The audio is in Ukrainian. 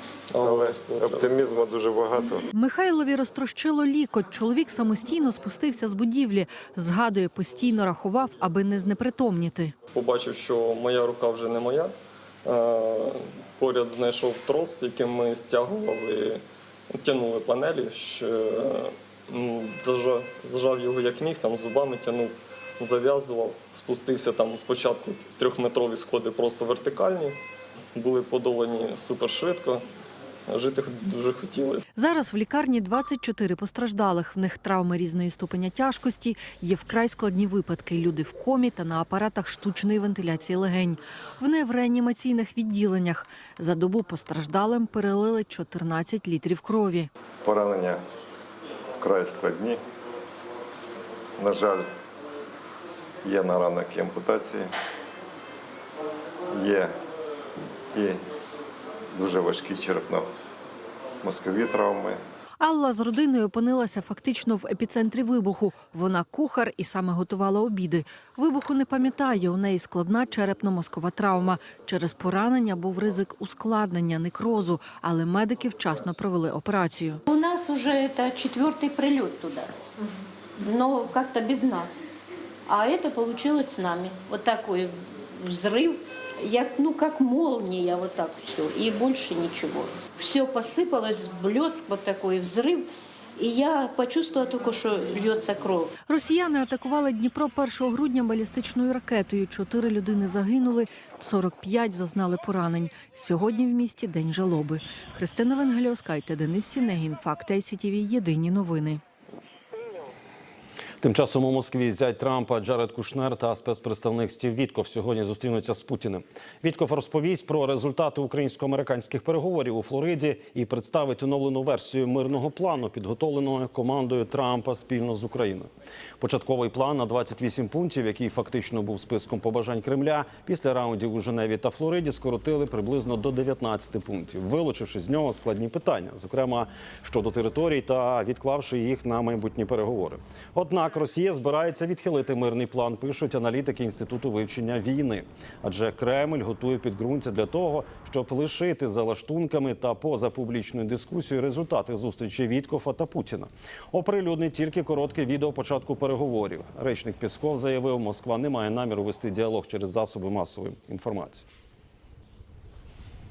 Але оптимізму дуже багато. Михайлові розтрощило лікоть. Чоловік самостійно спустився з будівлі. Згадує, постійно рахував, аби не знепритомніти. побачив, що моя рука вже не моя. Е, Поряд знайшов трос, яким ми стягували, тягнули панелі. е, Зажав, зажав його як міг, там зубами тягнув, зав'язував, спустився там спочатку трьохметрові сходи просто вертикальні, були подолані супершвидко. Жити дуже хотілося. Зараз в лікарні 24 постраждалих. В них травми різної ступеня тяжкості. Є вкрай складні випадки. Люди в комі та на апаратах штучної вентиляції легень. Вони в реанімаційних відділеннях. За добу постраждалим перелили 14 літрів крові. Поранення вкрай складні. На жаль, є на ранок і ампутації, є тяжкі, дуже важкі черепно-мозкові травми. Алла з родиною опинилася фактично в епіцентрі вибуху. Вона кухар і саме готувала обіди. Вибуху не пам'ятає. У неї складна черепно-мозкова травма. Через поранення був ризик ускладнення, некрозу, але медики вчасно провели операцію. У нас вже це четвертий прильот туди, але як-то без нас. А це вийшло з нами. Ось такий взрив я, ну как молния, вот так все, и больше ничего. Все посыпалось, блеск вот такой, взрыв, и я почувствовала только, что льется кровь. Росіяни атакували Дніпро 1 грудня балістичною ракетою. Чотири людини загинули, 45 зазнали поранень. Сьогодні в місті день жалоби. Христина Венгельовська та Денис Сінегін. Факти ICTV. Єдині новини. Тим часом у Москві зять Трампа Джаред Кушнер та спецпредставник Стів Вітков сьогодні зустрінуться з Путіним. Вітков розповість про результати українсько-американських переговорів у Флориді і представить оновлену версію мирного плану, підготовленого командою Трампа спільно з Україною. Початковий план на 28 пунктів, який фактично був списком побажань Кремля, після раундів у Женеві та Флориді скоротили приблизно до 19 пунктів, вилучивши з нього складні питання, зокрема щодо територій та відклавши їх на майбутні переговори. Однак Росія збирається відхилити мирний план, пишуть аналітики інституту вивчення війни. Адже Кремль готує підґрунтя для того, щоб лишити за лаштунками та поза публічною дискусією результати зустрічі Віткофа та Путіна. Оприлюднить тільки коротке відео початку переговорів. Речник Пісков заявив, Москва не має наміру вести діалог через засоби масової інформації.